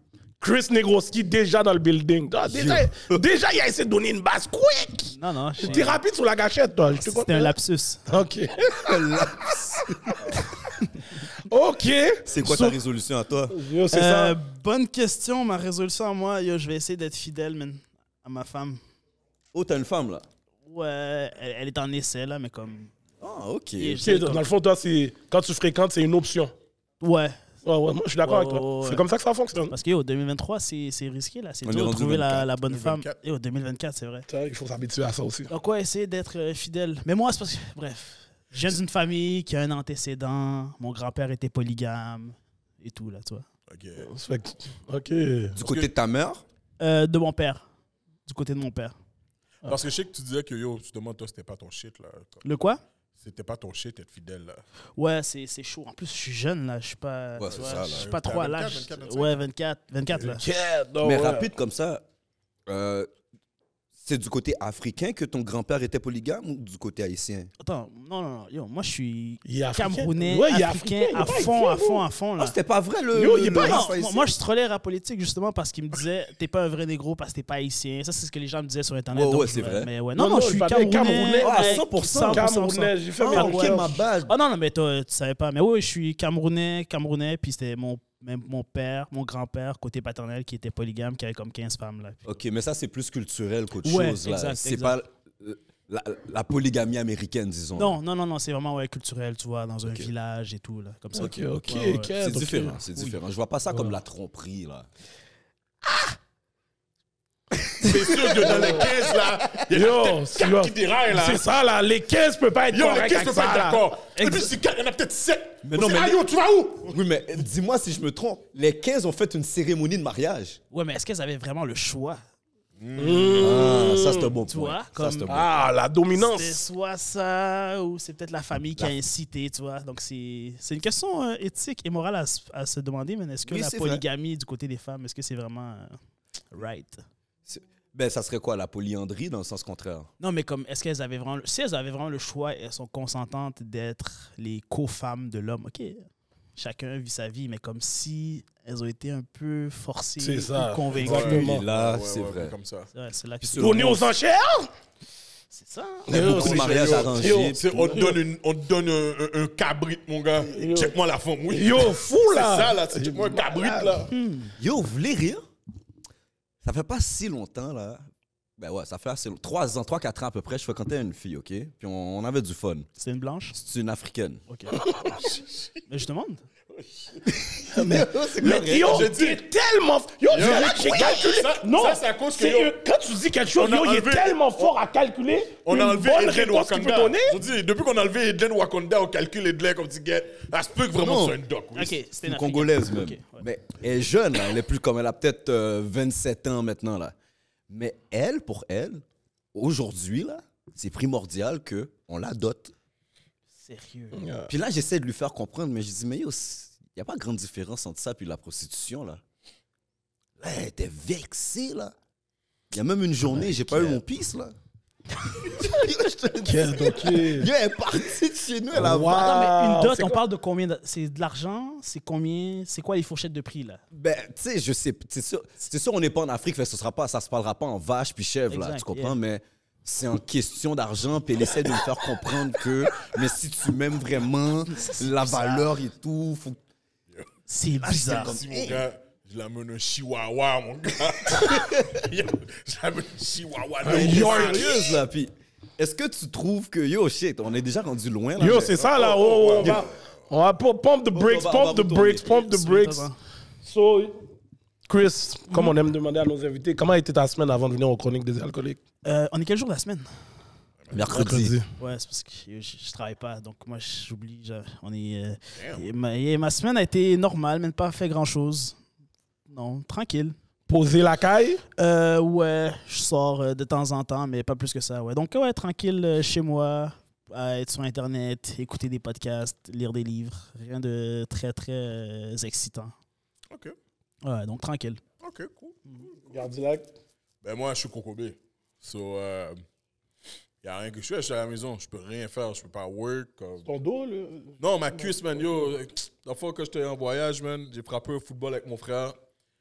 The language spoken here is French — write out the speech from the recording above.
Chris Negroski déjà dans le building. Ah, déjà, déjà, il a essayé de donner une base quick. Non, non. T'es rapide sur la gâchette, toi. Je te C'était comprends. un lapsus. Ok. ok. C'est quoi ta So- résolution à toi? Yo, c'est ça. Euh, Bonne question. Ma résolution à moi, yo, je vais essayer d'être fidèle, man, à ma femme. Oh, t'as une femme, là. Ouais, elle, elle est en essai, là, mais comme. Ah, OK. Et- Ok, dans le fond, toi, c'est quand tu fréquentes, c'est une option. Ouais. Ouais, ouais, moi, je suis d'accord Ouais, avec toi. ouais, ouais. C'est comme ça que ça fonctionne. Parce que yo, 2023, c'est c'est risqué, là. C'est On est dur de rendu trouver la, 24. la bonne femme. 2024. Et au 2024, c'est vrai. Ça, Il faut s'habituer à ça aussi. Donc, ouais, essayer d'être euh, fidèle. Mais moi, c'est parce que. Bref. Je viens d'une famille qui a un antécédent. Mon grand-père était polygame et tout, là, tu vois. Ok. Ça fait que- Ok. Du côté de ta mère? Euh, de mon père. Du côté de mon père. Parce que je sais que tu disais que yo, justement, toi, c'était pas ton shit, là. Le quoi? C'était pas ton shit d'être fidèle, là. Ouais, c'est c'est chaud. En plus, je suis jeune, là. Je suis pas. Ouais, tu c'est vois, ça, là. Je suis pas T'as trop à 24, l'âge. 24, 25. Ouais, 24. 24, là. Yeah, non, Mais Oh, ouais. rapide comme ça, euh, c'est du côté africain que ton grand-père était polygame ou du côté haïtien? Attends, non, non, non. Yo, moi, je suis Il est africain. Camerounais, Ouais, il est africain, africain, il est à pas fond, haïtien, à fond, gros. à fond, là. Ah, c'était pas vrai, le... Yo, il est le- pas le- Non, haïtien. moi, moi, je trollais à la politique justement parce qu'il me disait t'es pas un vrai négro parce que t'es pas haïtien. Ça, c'est ce que les gens me disaient sur Internet. Ouais, donc ouais, je c'est me- vrai. Mais ouais. non, Non, non, non, je suis il parlait camerounais. Camerounais, mec, ah, 100%. 100%. Camerounais, j'ai fait mes Ah, ok, recherches. ma bad. Ah non, non, mais toi, tu savais pas. Mais oui, je suis camerounais, camerounais. Puis c'était mon, même mon père, mon grand-père, côté paternel, qui était polygame, qui avait comme 15 femmes. Là. Puis- OK, mais ça, c'est plus culturel qu'autre Ouais, chose. là. exact, C'est exact. pas euh, la, la polygamie américaine, disons. Non, non, non, non, c'est vraiment ouais, culturel, tu vois, dans un village et tout, là, comme ça. Ok, ok, Ouais, ouais. ok. C'est donc- différent, c'est différent. Je vois pas ça comme la tromperie, là. C'est sûr que dans les 15, là, il y a Yo, peut-être c'est quatre qui déraillent, là. C'est ça, là. Les 15 peuvent pas être Yo, les corrects 15 ne avec peuvent pas ça, être là. d'accord. Et puis, c'est 4, il y en a peut-être 7. Mais non, mais- Ah, yo, tu vas où? Oui, mais dis-moi si je me trompe. Les 15 ont fait une cérémonie de mariage. Ouais, mais est-ce qu'elles avaient vraiment le choix Ah, ça, c'est un bon Hmm. Tu point. vois, Ça, comme- c'est un bon Ah, la C'est dominance. soit ça, ou c'est peut-être la famille qui a incité, tu vois. Donc, c'est c'est une question euh, éthique et morale à, se- à se demander, mais est-ce que Oui, la c'est vrai. polygamie du côté des femmes, est-ce que c'est vraiment euh, right? C'est- Ben, ça serait quoi, la polyandrie dans le sens contraire? Non, mais comme, est-ce qu'elles avaient vraiment... le- Si elles avaient vraiment le choix, elles sont consentantes d'être les co-femmes de l'homme, OK, chacun vit sa vie, mais comme si elles ont été un peu forcées C'est ça, ou convaincues. exactement. Et là, Ouais, c'est ouais, vrai. Comme ça. Ouais, c'est là que Puis c'est selon Donné moi, aux enchères? ça. beaucoup de mariages arrangés. C'est- On te donne, une- on te donne un, un- un cabrit, mon gars. Check-moi la femme, oui. Yo, fou, c'est ça, là. là. C'est check-moi un cabrit, là. Yo, vous voulez rire? Ça fait pas si longtemps, là. Ben ouais, ça fait assez long- Trois ans, trois, quatre ans à peu près, je fréquentais une fille, OK? Puis on, on avait du fun. C'est une blanche? C'est une africaine. OK. mais je demande. Mais yo, Je dis- t'es tellement... Yo, tu là, j'ai calculé. Ça- Non, ça, c'est à cause que, c'est- yo, Quand tu dis quelque chose, on a yo, il est enlevé- tellement fort à calculer. On une a enlevé bonne Edlen réponse qu'il peut Wakanda. donner. Je vous dis, depuis qu'on a enlevé Edlen Wakanda, on calcule Edlen comme tu get. Ça se peut que vraiment Non. c'est un doc, oui. OK, c'était Une congolaise, même. Mais elle est jeune, là. Elle est plus comme... Elle a peut-être euh, 27 ans maintenant, là. Mais elle, pour elle, aujourd'hui, là, c'est primordial que on la dote. Sérieux. Puis là, j'essaie de lui faire comprendre, mais je dis, mais yo, il n'y a pas grande différence entre ça et la prostitution, là. Là, elle était vexée, là. Il y a même une journée, j'ai pas eu mon pisse, là. yo, je te dis, yo, elle est partie de chez nous, elle a Wow. Attends, mais une Ah, dot, c'est on quoi- parle de combien de- C'est de l'argent C'est combien C'est quoi les fourchettes de prix, là Ben, tu sais, je sais, c'est sûr, c'est sûr, on n'est pas en Afrique, fait, que ce sera pas, ça se parlera pas en vache puis chèvre, là, Exact, tu comprends, mais c'est en question d'argent, puis elle essaie de me faire comprendre que, mais si tu m'aimes vraiment, la valeur et tout, faut Ah, C'est Ah, bizarre. Si, Eh, mon gars, je l'amène un chihuahua, mon gars. Yo, je l'amène un chihuahua. Elle Yo, est sérieuse, là, puis Est-ce que tu trouves que yo shit, on est déjà rendu loin là Yo, mais- c'est ça là. Oh, on va, on va pu- pump the brakes, on va- on va pump the retourner. brakes, pump the brakes. Attends. So, Chris, hmm? comme on aime demander à nos invités, comment a été ta semaine avant de venir aux chroniques des alcooliques Euh, on est quel jour de la semaine mercredi. Ouais, c'est parce que je, je travaille pas, donc moi j'oublie. je- On est. euh, et ma, et ma semaine a été normale, mais pas fait grand chose. Non, tranquille. Poser la caille Euh, ouais, je sors euh, de temps en temps, mais pas plus que ça. Ouais, donc ouais, tranquille euh, chez moi, à être sur internet, écouter des podcasts, lire des livres, rien de très très euh, excitant. Ok, Ouais, donc tranquille. ok, cool. Gardilac. Ben moi, je suis cocobé. So, euh, y a rien que je fais, je suis à la maison. Je peux rien faire, je peux pas work. comme- Ton dos, le... Non, ma cuisse, man, yo. La fois que j'étais en voyage, man, j'ai frappé un football avec mon frère.